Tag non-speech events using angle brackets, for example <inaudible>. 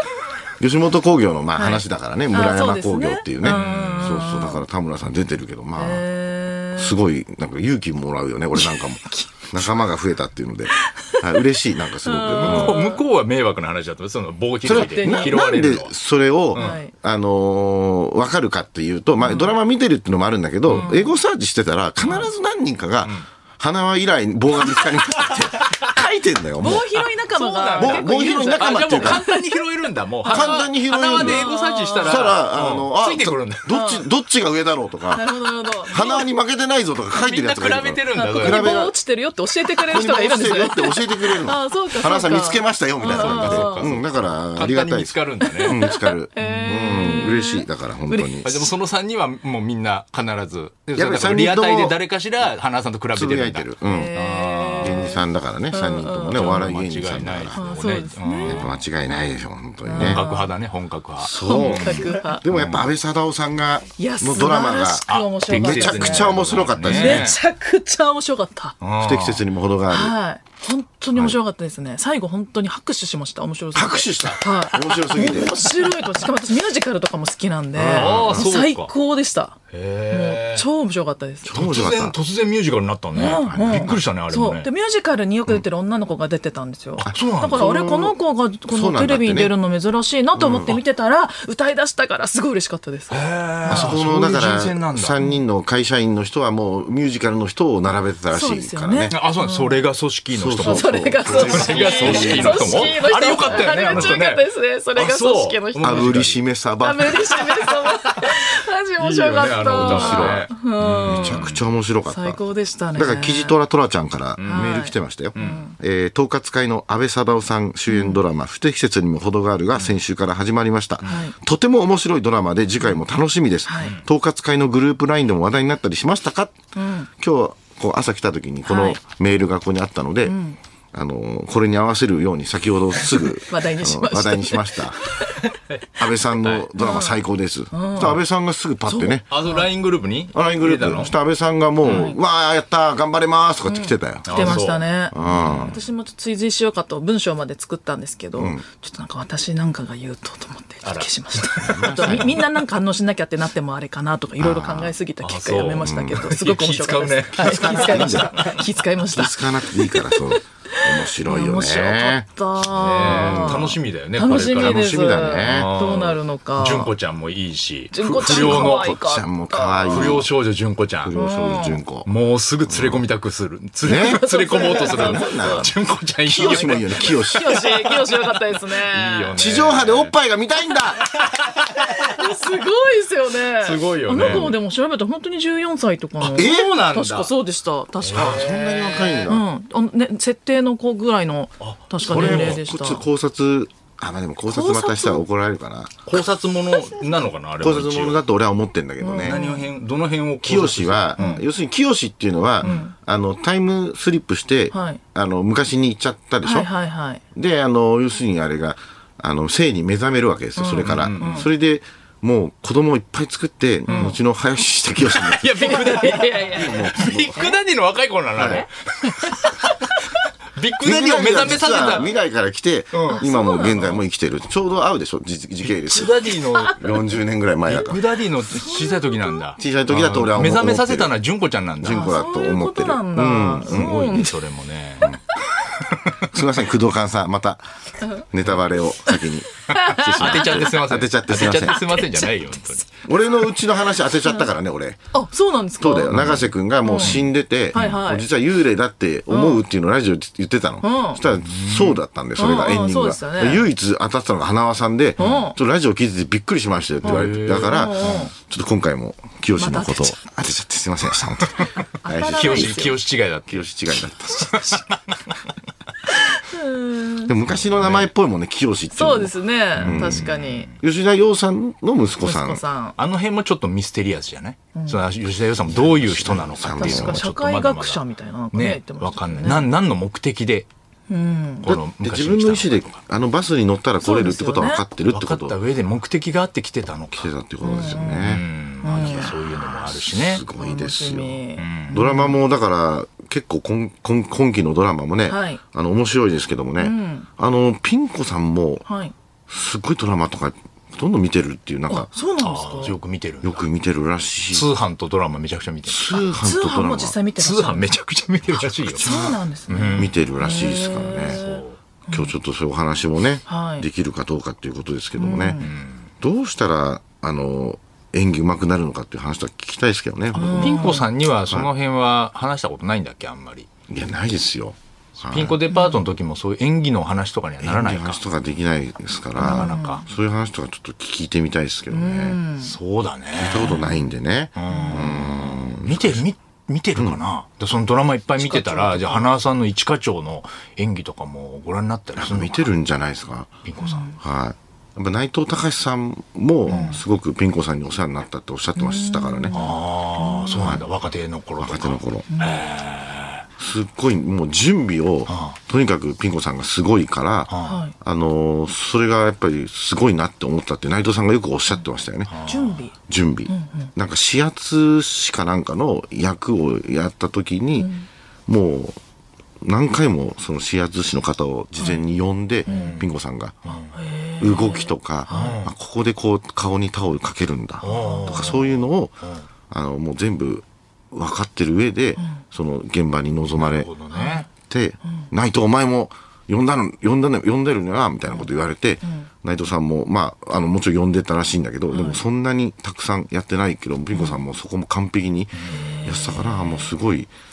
吉本興業の、まあ、話だからね、村そう山ですね興業っていうね。そうそう、だから田村さん出てるけど、まあ。えすごい、なんか勇気もらうよね、俺なんかも。仲間が増えたっていうので。はい、嬉しい、なんかすごく。うん向こうは迷惑な話だと思うその棒そ拾れいでな拾わなれんるのはでそれを、んあのーわかるかっていうと、まあ、ドラマ見てるってのもあるんだけど、エゴサーチしてたら、必ず何人かが、花輪以来棒が見つかり <laughs> ましたって書いてんだよ、ー、もう棒。拾い仲間がそうなの棒拾い仲間っていうかあじゃあもう簡単に拾えるんだもう <laughs> 簡単に拾えるんだ鼻輪でエゴサーチしたらそしたら、あの、あ、ついてくるんだどっち、どっちが上だろうとなか、るほどなるほど。花輪に負けてないぞとか書いみてんるなや比つがいるから。べてるんだあこそこれに比べな棒落ちてるよって教えてくれこるこに人がいるんですよよっ。て教えてくれるの。あそうかそうか花さん見つけましたよ、みたいな感じで。うん、だから、あ簡りが単にたい見でつす。かるんだ <laughs> うん、ね見つかる。うん、嬉しい。だから、本当にあ。でもその3人はもうみんな必ずやそれっぱりだから三人リアともタイで誰かしら花輪さんと比べつてぶやるんいだてる。うん。芸人さんだからね、3人ともね、お笑い芸人さんだか間違いなら。いですそうねですねやっぱ間違いないでしょ、本当に本ね。格派だね本格派そう。本格派でもやっぱ安倍貞夫さんが、いやのドラマが、素晴らしく面白かっためちゃくちゃ面白かったですめちゃくちゃ面白かった。不適切にも程がある。はい。本当に面白かったですね。最後本当に拍手しました。面白すぎて。拍手したはい。面白すぎて面白いと。しかも私ミュージカルとかも好きなんで、ああそうか最高でした。もうへ超面白かったです。面突白か然った。突然ミュージカルになったうんうねんびっくりしたねあれもそねう。で、ミュージカルによく出てる女の子が出てたんですよ。そうなんだだから、あれ、この子がこそうなんだってねのテレビに出るの珍しいなと思って見てたら、歌い出したからすごい嬉しかったです。ああそこの、だから、3人人の会社員の人はもうミュージカルの人を並べてたらしいからね。あそうなんですそれが組織の人そうそれが組織それが組織の人も組織のあれ良かったよねあれあのめっち人ゃね良かったですね。それが組織の人あ。そう炙りしめさば。あ、無め理しめそう。マジ面白かった。いいよねあの歌はちゃくちゃ面白かった。最高でしたね。だから、キジトラトラちゃんからメール来てましたよ。えー統括会の安倍貞夫さん主演ドラマ、不適切にも程があるが先週から始まりました。とても面白いドラマで次回も楽しみです。統括会のグループラインでも話題になったりしましたか、今日、こう朝来た時にこはのいメールがここにあったので、あのー、これに合わせるように先ほどすぐ <laughs> 話題にしまあしたねの話題にしま <laughs> した。安倍さんのドラマ最高です。そしたら安倍さんがすぐパッてね、あの LINE グループにアライングルー入れプたの下安倍さんがもう、わあやったー頑張れますとかって来てたよ、来てましたね。私もちょっと追随しようかと文章まで作ったんですけど、ちょっとなんか私なんかが言うとと思って <laughs> ちょっと消しました。あとみみんななんか反応しなきゃってなってもあれかなとかいろいろ考えすぎた結あ果ーやめましたけど、すごく面白かったです。気はい気遣いました。気遣いまし気た。使わなくていいからそう面白いよね面白かった。楽しみだよね楽しこれからみでも楽しす。みだねどうなるのか。純子ちゃんもいいし純子ちゃん不良の可愛いちゃんも可愛い不不良良少女純子ちゃん少女純子もうすぐ連れ込みたくする。連れ,、ね連れ込もうとするそうそうそう。純子ちゃんいいよ清もいいね。よね清きよし、きよしよかったですね。いいよね。地上波でおっぱいが見たいんだすごいですよね。すごいよねあの子もでも調べたら本当に14歳とかの。えそうなんだ確かそうでした。確か。そんなに若いんだ、うん。あのね、設定の子ぐらいの、確かこれ年も齢こでっした。ち考察あまあでも考察またしたら怒られるかな考察ものなのかなあれ考は察一もの応。だと俺は思ってんだけどね、何を辺どの辺を考察清は、要するに清っていうのは、あのタイムスリップして、はいあの昔に行っちゃったでしょ、はいはいはい。であの要するにあれがあの性に目覚めるわけですよ、それから、それでもう子供をいっぱい作って、後の林下清にな <laughs> っいやビッグダディ。いやいやいや。ビッグダディの若い頃なのあれ。ビッグダディを目覚めさせた。ビ未来から来て、今も現在も生きてるちょうど合うでしょ時時系列ッグダディの40年ぐらい前だビかッグらダディの小さい時なんだ。小さい時だと俺は思目覚めさせたのなは純子ちゃんなんだ。純子だとそういう思こってとるなんだ。すごいね。それもね。すみません工藤勘さんまたネタバレを先に当てちゃってすいません。当てちゃってすいません当てちゃってすいませんじゃないよ本当に。俺のうちの話当てちゃったからね俺あ、そうなんですかそうだよ。永瀬君がもう死んでて、はいはいもう実は幽霊だって思うっていうのをラジオで言ってたの。そしたら、そうだったんで、それが、うんエンディンそうグですよが。ね唯一当たってたのが花輪さんで、ちょっとラジオ聞いててびっくりしましたよって言われて、だから、ちょっと今回も、清のことを当てちゃってすいませんでした、本 <laughs> 当に。当たらない清です志清よ志違いだって。清志違いだった。でも昔の名前っぽいもんね、清志っていうのも。そうですね。確かに。吉田洋さんの息子さ息ん子。さん。あの辺もちょっとミステリアスじゃない、その吉田洋さんもどういう人なのかっていうの確かがにちょ社っとまだま会だ学者みたいななんかね、言っねてましたわかんない、ねなん何の目的で、こので昔に自分来の意た思で、あのバスに乗ったら来れるってことは分かってるって分こかとっをた上で目的があって来てたの来かてたってことですよね。そういうのもあるしねすごいです楽しよ。みドラマもだから結構今今今期のドラマもね、はいあの面白いですけどもね、あのピン子さんもはい。すっごいドラマとかほとんど見てるっていうなんあか、そうなんですあかーよく見てるんだよく見てるらしい通販とドラマめちゃくちゃ見てる通販通とド販ラもマ実際見てらっし通ゃる販めちゃくちゃ見てるらしいよそうなんですね。見てるらしいですからね今日ちょっとそういうお話もね、はいできるかどうかっていうことですけどもね、どうしたらあの演技うまくなるのかっていう話は聞きたいですけどね、僕もピン子さんにはその辺は話したことないんだっけあんまりいやないですよはいピン子デパートの時もそういう演技の話とかにはならない演技のか話とかできないですからなかなかそういう話とかちょっと聞いてみたいですけどねそうだね聞いたことないんでね見てる、み見てるかな、でそのドラマいっぱい見てたら、じゃあ、花輪さんの一課長の演技とかもご覧になったりするの見てるんじゃないですかピン子さん。はいやっぱ内藤隆さんもすごくピン子さんにお世話になったっておっしゃってましたからねああ、そうなんだ。若手の頃と若か。手の頃すっごいもう準備を、とにかくピン子さんがすごいから、はいあのーそれがやっぱりすごいなって思ったって内藤さんがよくおっしゃってましたよね。準備準備、なんか指圧師かなんかの役をやった時に、もう何回もその指圧師の方を事前に呼んで、ピン子さんが、動きとか、あここでこう顔にタオルかけるんだとかそういうのを、あのもう全部分かってる上で、その現場に臨まれほどね。って、内藤お前も呼んだの、呼んだの、呼んでるな、みたいなこと言われて、内藤さんも、まあ、あの、もちろん呼んでたらしいんだけど、でもそんなにたくさんやってないけど、ピン子さんもそこも完璧にやってたから、もうすごい、